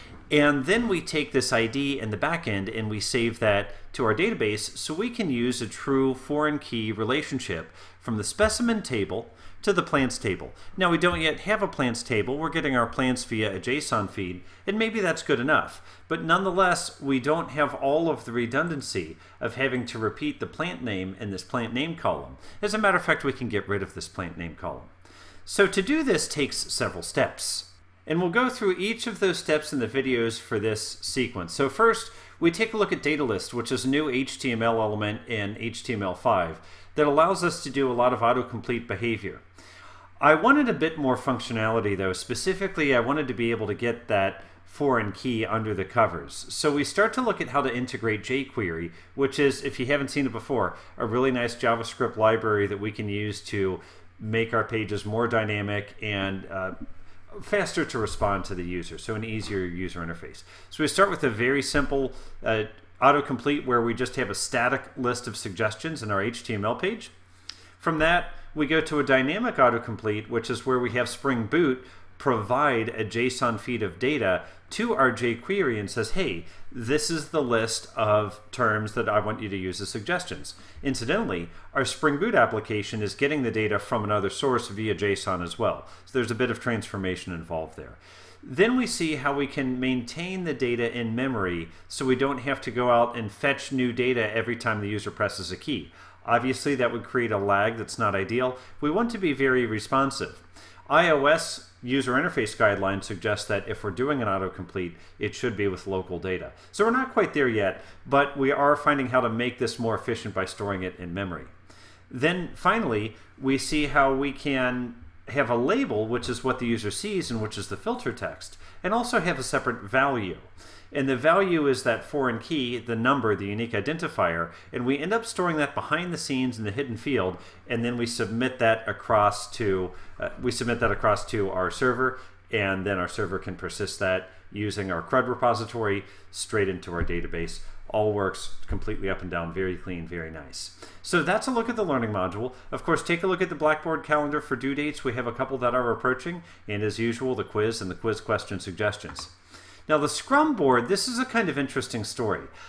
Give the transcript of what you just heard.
And then we take this ID in the backend and we save that to our database so we can use a true foreign key relationship from the specimen table to the plants table. Now we don't yet have a plants table, we're getting our plants via a JSON feed, and maybe that's good enough. But nonetheless, we don't have all of the redundancy of having to repeat the plant name in this plant name column. As a matter of fact, we can get rid of this plant name column. So to do this takes several steps. And we'll go through each of those steps in the videos for this sequence. So first, we take a look at data list, which is a new HTML element in HTML5 that allows us to do a lot of autocomplete behavior. I wanted a bit more functionality though. Specifically, I wanted to be able to get that foreign key under the covers. So we start to look at how to integrate jQuery, which is, if you haven't seen it before, a really nice JavaScript library that we can use to make our pages more dynamic and uh, faster to respond to the user, so an easier user interface. So we start with a very simple uh, autocomplete where we just have a static list of suggestions in our HTML page. From that, we go to a dynamic autocomplete, which is where we have Spring Boot provide a JSON feed of data to our jQuery and says, hey, this is the list of terms that I want you to use as suggestions. Incidentally, our Spring Boot application is getting the data from another source via JSON as well. So there's a bit of transformation involved there. Then we see how we can maintain the data in memory so we don't have to go out and fetch new data every time the user presses a key. Obviously, that would create a lag that's not ideal. We want to be very responsive. iOS user interface guidelines suggest that if we're doing an autocomplete, it should be with local data. So we're not quite there yet, but we are finding how to make this more efficient by storing it in memory. Then finally, we see how we can have a label, which is what the user sees and which is the filter text. And also have a separate value. And the value is that foreign key, the number, the unique identifier, and we end up storing that behind the scenes in the hidden field, and then we submit that across to uh, we submit that across to our server, and then our server can persist that using our CRUD repository straight into our database. All works completely up and down, very clean, very nice. So that's a look at the learning module. Of course, take a look at the Blackboard calendar for due dates. We have a couple that are approaching, and as usual, the quiz and the quiz question suggestions. Now, the Scrum board, this is a kind of interesting story.